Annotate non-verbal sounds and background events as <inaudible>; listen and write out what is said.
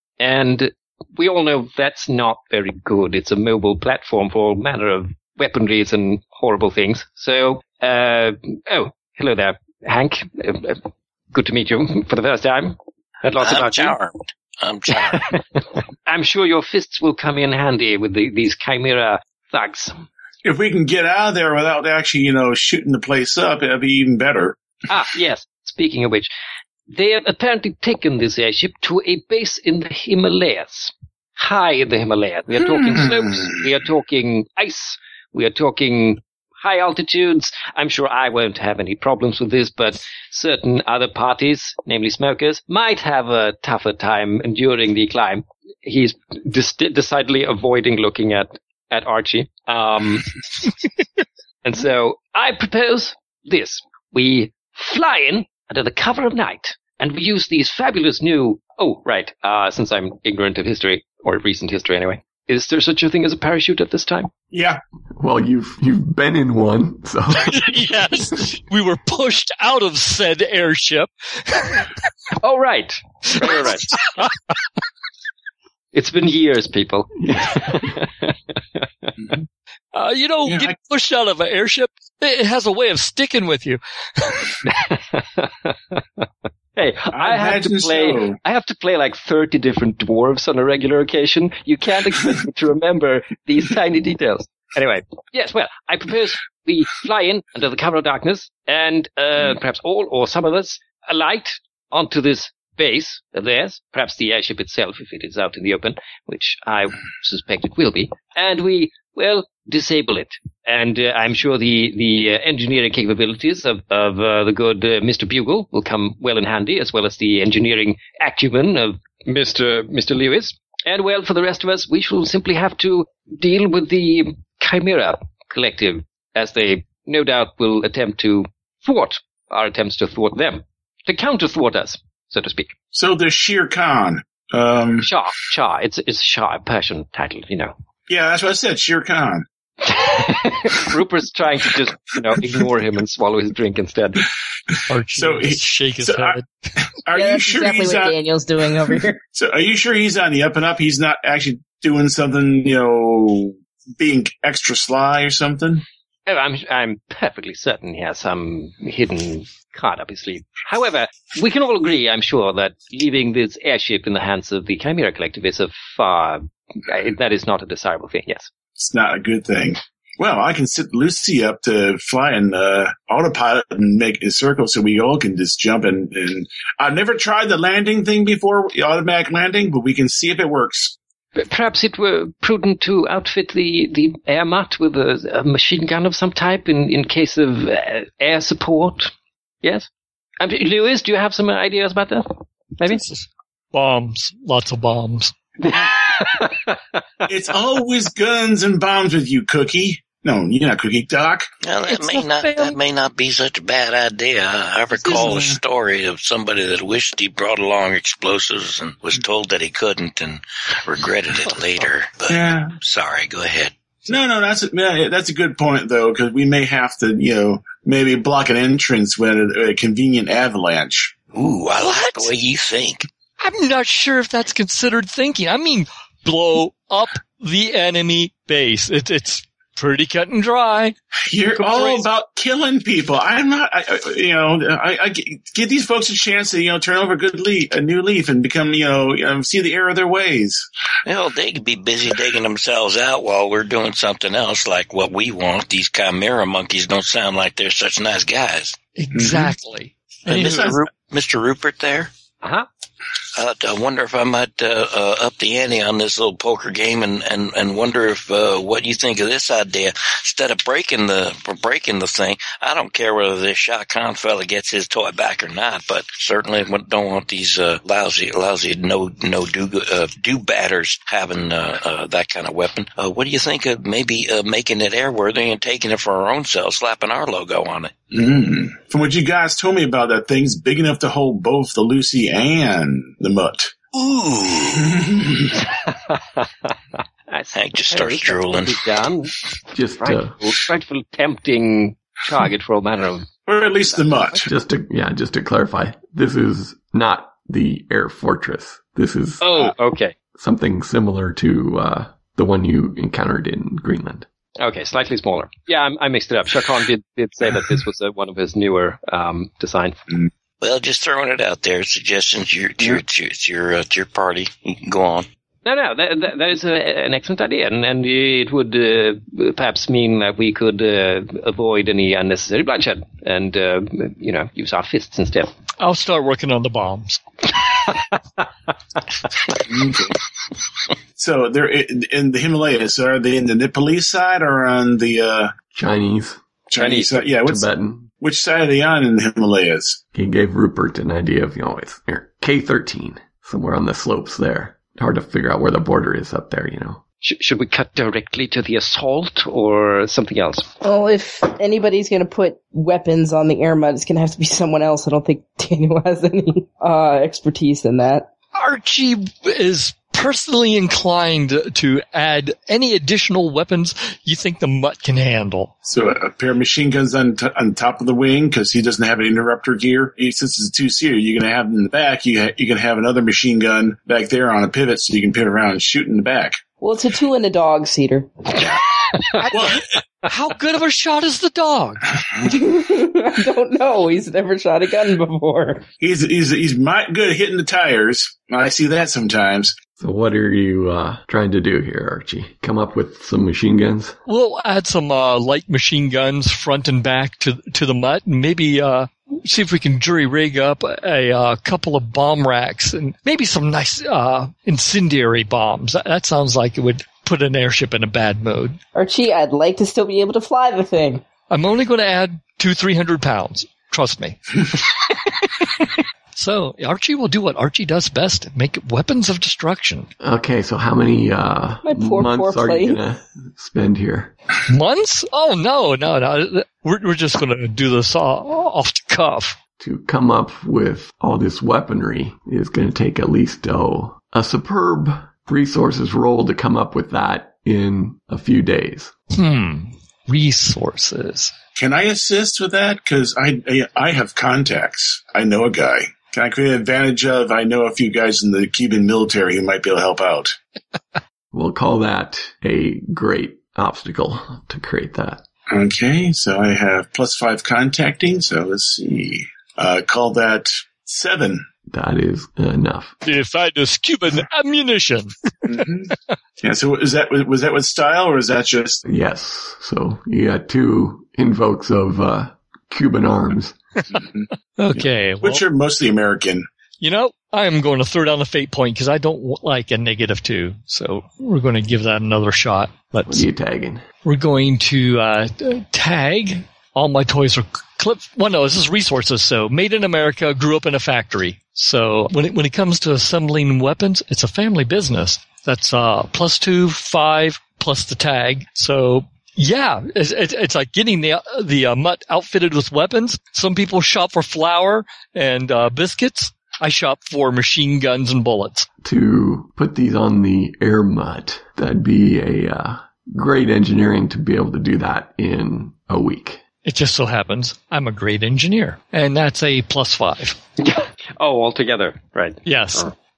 and we all know that's not very good. It's a mobile platform for all manner of weaponries and horrible things. So, uh, oh, hello there, Hank. Uh, uh, Good to meet you <laughs> for the first time. Heard lots I'm about you. charmed. I'm <laughs> charmed. I'm sure your fists will come in handy with the, these chimera thugs. if we can get out of there without actually, you know, shooting the place up, it'd be even better. Ah, yes. Speaking of which, they have apparently taken this airship to a base in the Himalayas, high in the Himalayas. We are talking Hmm. slopes. We are talking ice. We are talking high altitudes. I'm sure I won't have any problems with this, but certain other parties, namely smokers, might have a tougher time enduring the climb. He's dis- decidedly avoiding looking at at Archie. Um, and so I propose this. We fly in under the cover of night and we use these fabulous new, oh, right, uh, since I'm ignorant of history or recent history anyway. Is there such a thing as a parachute at this time? Yeah, Well, you've you've been in one, so <laughs> yes, we were pushed out of said airship. Oh, right. Right, right, right. it's been years, people. Uh, you know, Yeah, getting pushed out of an airship, it it has a way of sticking with you. <laughs> hey, I, have to imagine play. so. I have to play like thirty different dwarves on a regular occasion. You can't expect me to remember these tiny details. Anyway, yes, well, I propose we fly in under the cover of darkness, and Mm. uh, perhaps all or some of us alight onto this base of theirs, perhaps the airship itself, if it is out in the open, which I suspect it will be, and we, well, disable it. And uh, I'm sure the the uh, engineering capabilities of of uh, the good uh, Mr. Bugle will come well in handy, as well as the engineering acumen of Mr. Mr. Lewis. And well, for the rest of us, we shall simply have to deal with the Chimera Collective, as they no doubt will attempt to thwart our attempts to thwart them, to counter thwart us, so to speak. So the Shere Khan. Um, Shah, Shah, it's it's Shah, a Persian title, you know. <laughs> yeah, that's what I said, Shere Khan. Rupert's trying to just you know ignore him and swallow his drink instead. Archie So just it- shake his so uh, I- head. Are yeah, you that's sure exactly he's what on? Daniel's doing over <laughs> here. So are you sure he's on the up and up? He's not actually doing something, you know, being extra sly or something. Oh, I'm I'm perfectly certain he has some hidden card up his sleeve. However, we can all agree, I'm sure, that leaving this airship in the hands of the Chimera Collective is a far eh, that is not a desirable thing. Yes. It's not a good thing. Well, I can sit Lucy up to fly in uh, autopilot and make a circle so we all can just jump and, and I've never tried the landing thing before, the automatic landing, but we can see if it <laughs> works. P- Perhaps it were prudent to outfit the, the air mat with a, a machine gun of some type in, in case of uh, air support. Yes? Um, Lewis, do you have some ideas about that? Maybe? Bombs, lots of bombs. It's always guns and bombs with you, Cookie. No, you're not Cookie Doc. Now, that It's may a not that film. may not be such a bad idea. I recall a isn't- story of somebody that wished he brought along explosives and was told that he couldn't and regretted <laughs> it later. But Yeah. sorry, go ahead. No, no, that's a, yeah, that's a good point though, because we may have to, you know, maybe block an entrance with a, a convenient avalanche. Ooh, I like What? the way you think. I'm not sure if that's considered thinking. I mean, blow up the enemy base. It, it's pretty cut and dry. You're Go all crazy. about killing people. I'm not, I, I- you know, I, I g- give these folks a chance to, you know, turn over a good leaf, a new leaf, and become, you know, you know, see the error of their ways. Well, they could be busy digging themselves out while we're doing something else like what we want. These chimera monkeys don't sound like they're such nice guys. Mm-hmm. Exactly. And Anywho, Mr. Ru- Mr. Rupert there? Uh-huh. Uh, I wonder if I might uh, uh, up the ante on this little poker game, and and and wonder if uh, what you think of this idea. Instead of breaking the breaking the thing, I don't care whether this Shot Khan fella gets his toy back or not, but certainly wa- don't want these uh, lousy lousy no no do uh, do batters having uh, uh, that kind of weapon. Uh, what do you think of maybe uh, making it airworthy and taking it for our own selves, slapping our logo on it? Mm. From what you guys told me about that thing's big enough to hold both the Lucy and the Mutt. Ooh, I see. Hank just Hey, starts that could drooling. be done. Just uh, Frightful, frightful, tempting target for a man of Or at least the Mutt. just to yeah, just to clarify, this is not the air fortress. This is <laughs> Oh, okay. something similar to uh, the one you encountered in Greenland. Okay, slightly smaller. Yeah, I, I mixed it up. Chacon did, did say that this was uh, one of his newer um, designs. Well, just throwing it out there. Suggestions. Your, it's your, it's your, it's your, uh, it's your party. You can go on. No, no, that, that, that is a, an excellent idea, and, and it would uh, perhaps mean that we could uh, avoid any unnecessary bloodshed and, uh, you know, use our fists instead. I'll start working on the bombs. So they're in, in the Himalayas. So are they in the Nepalese side or on the uh, Chinese, Chinese side? Yeah, what's, Tibetan. which side are they on in the Himalayas? He gave Rupert an idea of you know it's here, K thirteen somewhere on the slopes there. Hard to figure out where the border is up there, you know. Sh- should we cut directly to the assault or something else? Well, if anybody's gonna put weapons on the air mud, it's gonna have to be someone else. I don't think Daniel has any uh, expertise in that. Archie is personally inclined to add any additional weapons you think the mutt can handle. So a, a pair of machine guns on, t- on top of the wing because he doesn't have an interrupter gear. He- Since it's a two seater, you're going to have it in the back. You, ha- you can have another machine gun back there on a pivot so you can pivot around and shoot in the back. Well, it's a two and a dog seater. Well, How good of a shot is the dog? <laughs> I don't know. He's never shot a gun before. he's he's he's might good at hitting the tires. I see that sometimes. So what are you uh, trying to do here, Archie? Come up with some machine guns? We'll add some uh, light machine guns front and back to to the mutt, and maybe uh, see if we can jury rig up a, uh couple of bomb racks and maybe some nice uh, incendiary bombs. That, that sounds like it would put an airship in a bad mood. Archie, I'd like to still be able to fly the thing. I'm only going to add two, three hundred pounds. Trust me. so Archie will do what Archie does best: make weapons of destruction. Okay, so how many uh, My poor, months poor are plane. you gonna spend here? Months? Oh no, no, no! We're, we're just going to do this all, off the cuff. to come up with all this weaponry is going to take at least oh a superb resources roll to come up with that in a few days. Hmm. Resources. Can I assist with that? Because I, I I have contacts. I know a guy. Can I create advantage of? I know a few guys in the Cuban military who might be able to help out. We'll call that a great obstacle to create that. Okay, so I have plus five contacting. So let's see. Uh, call that seven. That is enough. They find us Cuban ammunition. Mhm. yeah. So is that was that with style or is that just? Yes. So you got two invokes of uh, Cuban arms. Okay. Well, Which are mostly American. you know, I'm going to throw down a fate point because I don't w- like a negative two. So we're going to give that another shot. What Let's. are you tagging? We're going to uh, t- tag. All my toys are clip. Well, no, this is resources. So made in America, grew up in a factory. So when it, when it comes to assembling weapons, it's a family business. That's uh, plus two, five, plus the tag. So Yeah, it's, it's, it's like getting the the uh, mutt outfitted with weapons. Some people shop for flour and uh, biscuits. I shop for machine guns and bullets. to put these on the air mutt. That'd be a uh, great engineering to be able to do that in a week. It just so happens I'm a great engineer, and that's a plus five. Oh, altogether, right? Yes, Oh.